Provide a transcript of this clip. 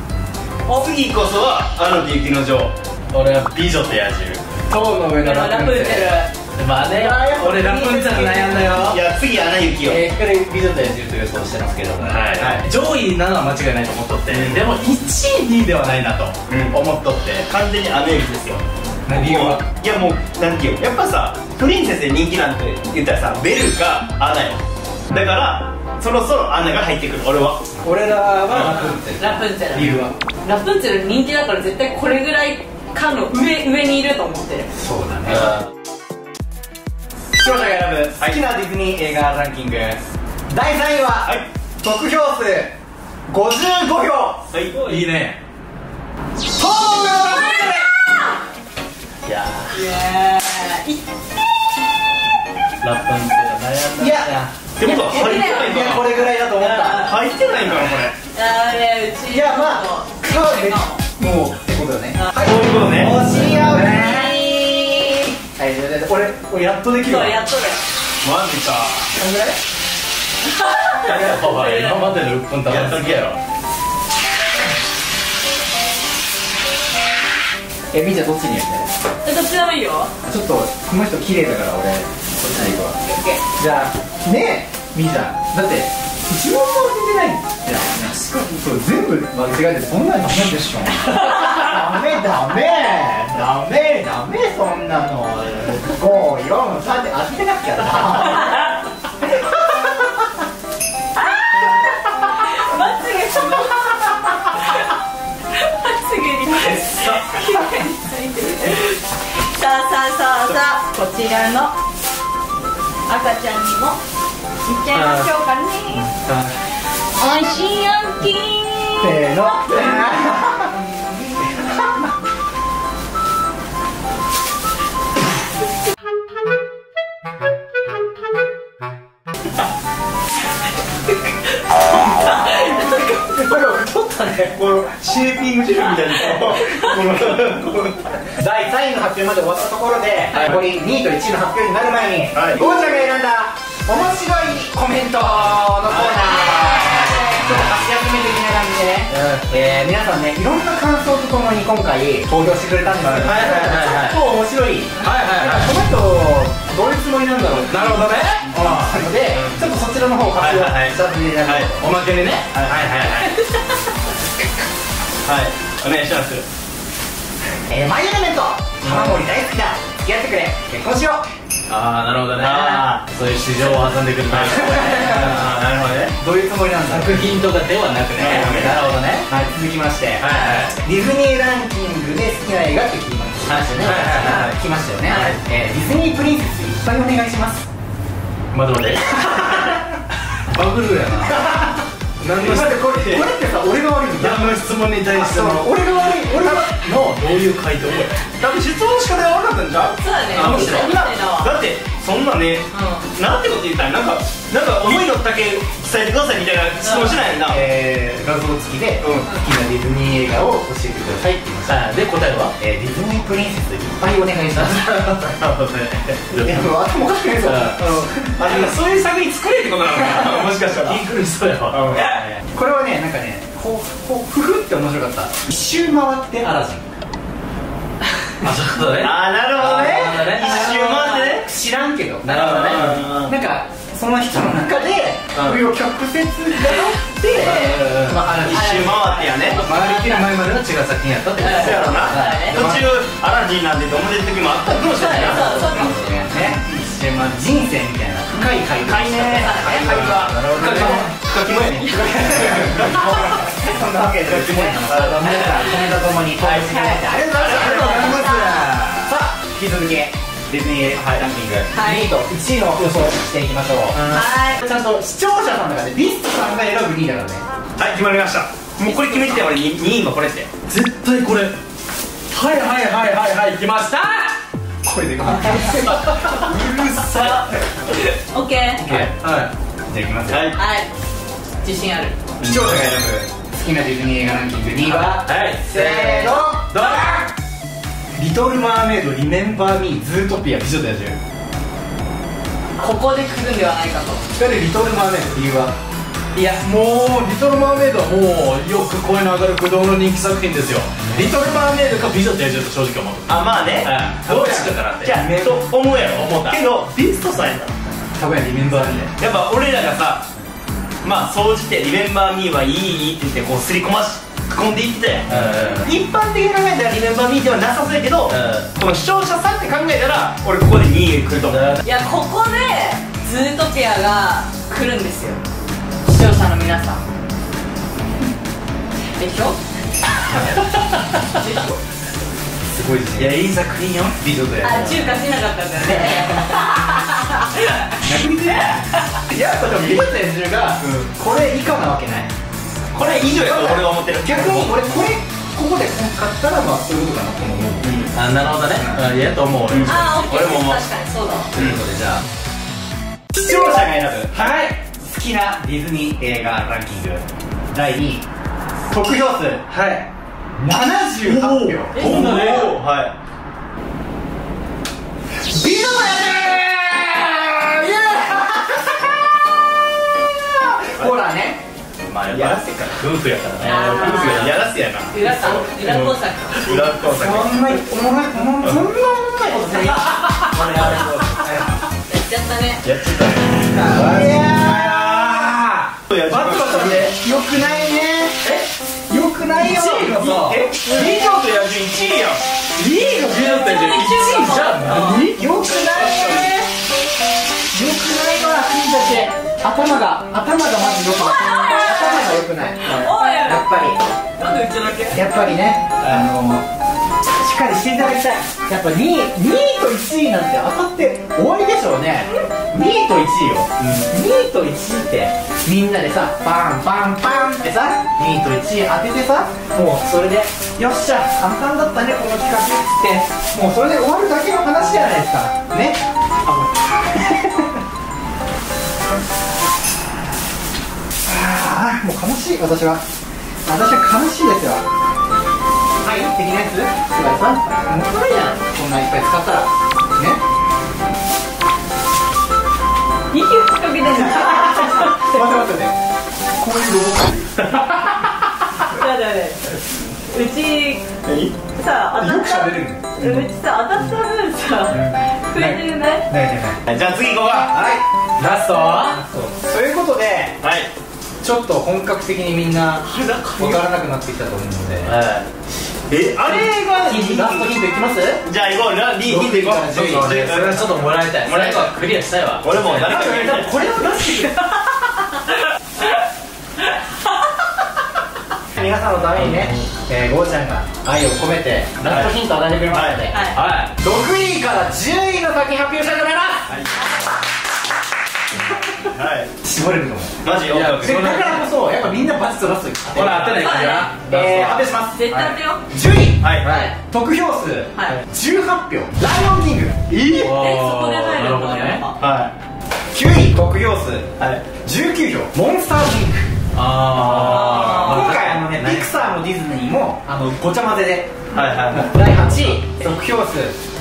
次こそは「アナと雪の女王。俺は美女と野獣。塔の上のララプンツェルまあね俺ラプンツェル悩んだよ。いや次アナ雪よえー、これ美女と野獣と予想してますけども。はい。上位なのは間違いないと思っとって、でも1位2位ではないなとうん思っとって、完全にアナ雪ですよ。理由はいやもうなんていうの？やっぱさプリンセスで人気なんて言ったらさベルかアナよ。だからそろそろアナが入ってくる。俺は。俺らはラプンツェル。ラプンツェル。理由は。ラプンツェル人気だから絶対これぐらいかの上上にいると思ってる。そうだね視聴者が選ぶ好きなディズニー映画ランキング。第3位ははい。得票数55票。はい。いいね。塔の上のラプンツェルいやイエー。イーラプンツェル悩んだいや。ってことは入ってないいやかこれぐらいだと思った。な入ってないんかなこれ。いやまあもうってことよね。はい。そういうことねおしあいはいじゃあじゃあ俺俺やっとできるわ。そうやっとるマジか。こんぐらい？お前今までのうっぷんたまっときやろえみーちゃんどっちにやりたいえどっちでもいいよ。ちょっとこの人綺麗だから俺こっちで行くわ。オッケー。じゃあねえみーちゃん。だって一問も当ててない。じゃん確かにそう全部間違えてそんなんダメでしょ。ダメダメダメダメそんなの。543って当て。なきゃなまつげまつげにさあさあさあさあこちらの赤ちゃんにもいっちゃいましょうかねおいしいやんきせーのシェーピングジェルみたいな第3位の発表まで終わったところで、残り2位と1位の発表になる前に、はい。ゴーちゃんが選んだ面白いコメントのコーナー。ちょっと箸休め的な感じでね、えー皆さんねいろんな感想とともに今回投票してくれたんですけど、はい。はい。はい。はい。ちょっと面白い。はい。はい。この人どういうつもりなんだろうなるほどね。なので、ちょっとそちらの方を活用はい。はい。はい。させていただきおまけでね。はい。はい。はいはい。お願いします。えーマイエレメント。玉森大好きだ。付き合ってくれ。結婚しよう。ああなるほどね。あそういう市場を挟んでくるタイプ。ああなるほどね。どういうつもりなんだ作品とかではなくね。なるほどねはい。続きまして。はいはい。ディズニーランキングで好きな映画って聞きましたよね。はい聞きましたよね。はい。えーディズニープリンセスいっぱいお願いします。まだまでバグルやな 何のこれこれってさ俺が悪いんだ何の質問に対してそう。の俺が悪い。俺が。のどういう回答？質問の仕方が悪かったんじゃん。そうだね。だってそんなねなんてこと言ったらなんかなんか思いのだけ伝えてくださいみたいな質問しないんだえー画像付きでうん。好きなディズニー映画を教えてくださいって言いました。あで答えは？えーディズニープリンセスいっぱいお願いします。いやもう頭おかしくないぞ。あのそういう作品作れってことなのかな。もしかしたら。びっくりしたよこれはねなんかねこうこうふふって面白かった。一周回ってアラジン。あそうだね。あーなるほどね。なるほどね。一周回ってね。知らんけど。なるほどね。なんかその人の中で紆余曲折があって一周回ってやね。回りきる前までの違う作品やったってことやろな。はい途中アラジンなんてと思ってる時もあったかもしれない。なそうかもしれないね。一周回人生みたいな深い回深いね。深い回はなるほどね深きもやねそんなわけで皆さんコメントともにはい。ありがとうございますさあ引き続きディズニーランキングはい2位と1位の予想していきましょうはいちゃんと視聴者さんの中でビストさんが選ぶ2位だからねはい決まりましたもうこれ決めて俺2位今これって絶対これはいはいはいはいはい来ましたこれでうるさオッケーはいじゃあいきますよ。はい。はい自信ある。視聴者が選ぶ好きなディズニー映画ランキング2位ははい。せーの。どうだリトル・マーメイド・リメンバー・ミー・ズートピア・美女と野獣ここで来るんではないかと。それでリトル・マーメイド理由はいや。もう「リトル・マーメイド」はもうよく声の上がる不動の人気作品ですよ「リトル・マーメイド」か「美女と野獣」と正直思う。あまあね。どっちかかなってじゃあと思うやろ思った。けどビストさんやった多分やリメンバー・ミーやっぱ俺らがさまあ総じて「リメンバー・ミー」はいいって言ってこうすり込まし込んでいって一般的に考えたら「リメンバー・ミー」ではなさそうやけどう？この視聴者さんって考えたら俺ここで2位来ると思う。いやここでズートピアが来るんですよ。視聴者の皆さん。でしょ？でしょ？すごいですいやいい作品よ。美女と野あ獣中華しなかったんだよね 逆にねいやでも美女と野獣がこれ以下なわけない。これ以上やと俺は思ってる。逆に俺これここで買ったらまあそういうことかなと思う。あなるほどね。うん。いやと思う俺。あオッケー。俺も思う。確かにそうだわ。ということでじゃあ視聴者が選ぶはい。好きなディズニー映画ランキング。第2位。得票数。はい。78票。えおおはい。美女と野獣ほあやらせか夫婦やからね。あー。夫婦やなやら。せやな裏工作。か裏工作。そんなおもろいそんなおもろいことせんやっちゃったね。やっちゃったね。いややー待って待ってよくないね。え？よくないよ。1位がさえ？美女と野獣1位やん。いいの美女と野獣1位じゃあ何よくないね。よくないわ君たち。頭が頭がまずよくない頭がよくない。やっぱり。なんでうちだけやっぱりねあのしっかりしていただきたい。やっぱ2位2位と1位なんて当たって終わりでしょうね。2位と1位よ、2位と1位ってみんなでさパンパンパンってさ2位と1位当ててさもうそれでよっしゃ簡単だったねこの企画っつって。もうそれで終わるだけの話じゃないですか。ね。あ あもう悲しい私は。私は悲しいですよ。はい的なやつ？菅井さん？もったいないじゃん。こんないっぱい使ったら。ね？息をかけてんだ待って待ってね。こういうロボだ だねうちさ当たったうちさ当たった分さ増えてるね？ないないない。じゃあ次行こうか。はい。ラストは？そうそういうことではいちょっと本格的にみんな分からなくなってきたと思うので。はえあれがヒントラストヒントいきます？じゃあ行こう。ラリーヒント行こう6位から10位それはちょっともらいたい。もらいたい。クリアしたいわ。俺も誰かこれを出してくれ皆さんのためにね、えー、ゴーちゃんが愛を込めてラストヒントを与えてくれましたので、はい。は6位から10位の先発表したいと思いまはい。す絞れると思う。マジ？よでだからこそやっぱみんなバチとラストほら当てないからえー、発表します。絶対当てよ10位。はい。はい。得票数。はい。18票。ライオンキング。ええそこで入るんだなるほどね。は9位得票数。いはい。19票。モンスターズインクあ今回あのねピクサーもディズニーもあのごちゃ混ぜで。はいはいはい。第8位得票数。